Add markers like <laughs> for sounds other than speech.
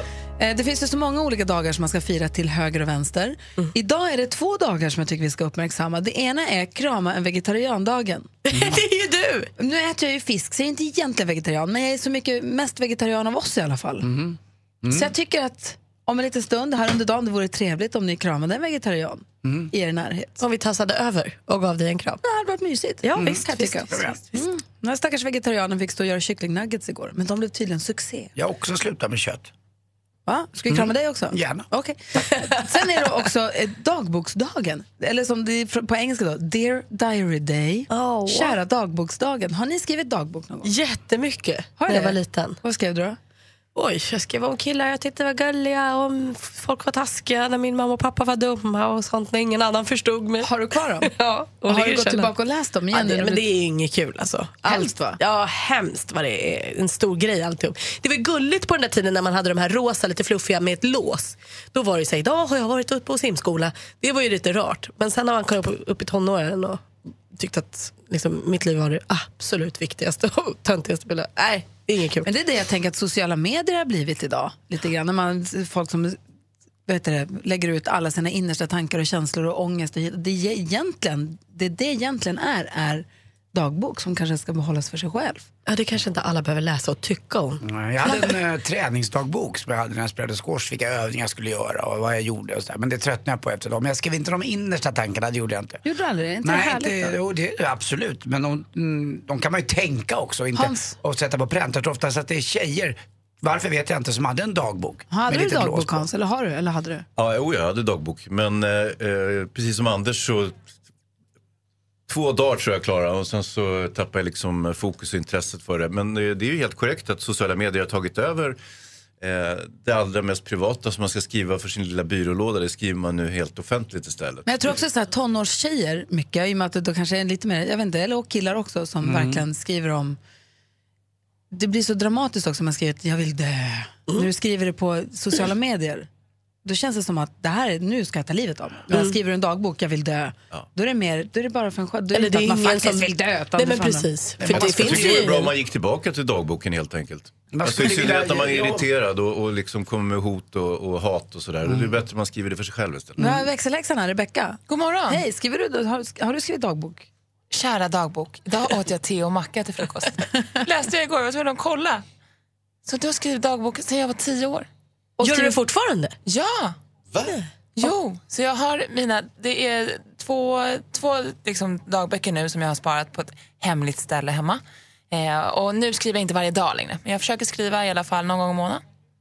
Eh, Det finns ju så många olika dagar som man ska fira till höger och vänster. Idag är det två dagar som jag tycker vi ska uppmärksamma. Det ena är krama en vegetariandagen. <laughs> det är ju du! Nu äter jag ju fisk, så jag är inte egentligen vegetarian. Men jag är så mycket mest vegetarian av oss i alla fall. Så jag tycker att om en liten stund här under dagen, det vore trevligt om ni kramade en vegetarian i er närhet. Om vi tassade över och gav dig en kram. Det hade varit mysigt. Ja, visst, kan jag visst, tycka. visst, visst, Mm. Den här stackars vegetarianen fick stå och göra kycklingnuggets igår, men de blev tydligen succé. Jag har också slutat med kött. Va? Ska vi krama Mm. dig också? Gärna. Okej. Sen är det också eh, dagboksdagen, eller som det är fr- på engelska då, Dear Diary Day. Oh, Kära dagboksdagen. Har ni skrivit dagbok någon gång? Jättemycket Har när jag det? var liten. Vad skrev du då? Oj, jag skrev om killar jag tyckte var gulliga, om folk var taskiga, när min mamma och pappa var dumma och sånt när ingen annan förstod mig. Har du kvar dem? <laughs> ja. och har ligger du i gått källaren. tillbaka och läst dem igen? Ja, nu det, när men du- det är inget kul alltså. Hemskt, va? Ja, hemskt vad det är. En stor grej alltihop. Det var gulligt på den där tiden när man hade de här rosa, lite fluffiga med ett lås. Då var det ju så här, idag har jag varit uppe på simskola. Det var ju lite rart. Men sen har man kommit upp, upp i tonåren och tyckt att liksom, mitt liv var det absolut viktigaste och <laughs> töntigaste. bilden. Nej, det är inget kul. Men det är det jag tänker att sociala medier har blivit idag. Lite grann. När man, folk som vet det, lägger ut alla sina innersta tankar och känslor och ångest. Och, hit- det, är egentligen, det det egentligen är, är dagbok som kanske ska behållas för sig själv. Ja, det kanske inte alla behöver läsa och tycka om. Nej, Jag hade en eh, träningsdagbok som jag hade när jag spelade squash, vilka övningar jag skulle göra och vad jag gjorde och sådär. Men det tröttnade jag på efter dem. Men jag skrev inte de innersta tankarna, det gjorde jag inte. Gjorde du aldrig det? Inte det Nej, härligt? det, då? jo, det, absolut. Men de, mm, de kan man ju tänka också och inte, Hans. och sätta på pränt. Jag tror oftast att det är tjejer, varför vet jag inte, som hade en dagbok. Hade med du lite blås dagbok på. Hans? Eller har du? Eller hade du? Ja, jo, jag hade dagbok. Men eh, eh, precis som Anders så... Två dagar tror jag klara och sen så tappade jag liksom fokus och intresset för det. Men eh, det är ju helt korrekt att sociala medier har tagit över eh, det allra mest privata som man ska skriva för sin lilla byrålåda. Det skriver man nu helt offentligt istället. Men jag tror också så här, tonårstjejer mycket, i och med att det då kanske är lite mer, jag vet inte, eller och killar också som Mm. verkligen skriver om det blir så dramatiskt också om man skriver att jag vill dö. Mm. När du skriver det på sociala medier, då känns det som att det här är, nu ska jag ta livet av mig. Men Mm. skriver du en dagbok, jag vill dö, då är det mer, då är det bara för en skön, då är Eller det inte det är att man ingen faktiskt som- vill dö. utan Nej, det men är fan- precis. Nej, men För det jag finns tycker det ju- vore bra om man gick tillbaka till dagboken helt enkelt. Man Alltså, I skulle synnerhet vilja- om man är ja. irriterad och, och liksom kommer med hot och, och hat och sådär. Mm. Det är bättre att man skriver det för sig själv istället. Nu har jag växelläxan här, Rebecka. Mm. God morgon. Hej, skriver du, har, har du skrivit dagbok? Kära dagbok, idag åt jag te och macka <laughs> till frukost. Läste jag igår, jag var tvungen att kolla. Så du har skrivit dagbok sedan jag var tio år. Gör du skriver- det fortfarande? Ja. Va? Jo, så jag har mina, det är två, två liksom dagböcker nu som jag har sparat på ett hemligt ställe hemma. Eh, och nu skriver jag inte varje dag längre, men jag försöker skriva i alla fall någon gång i månaden.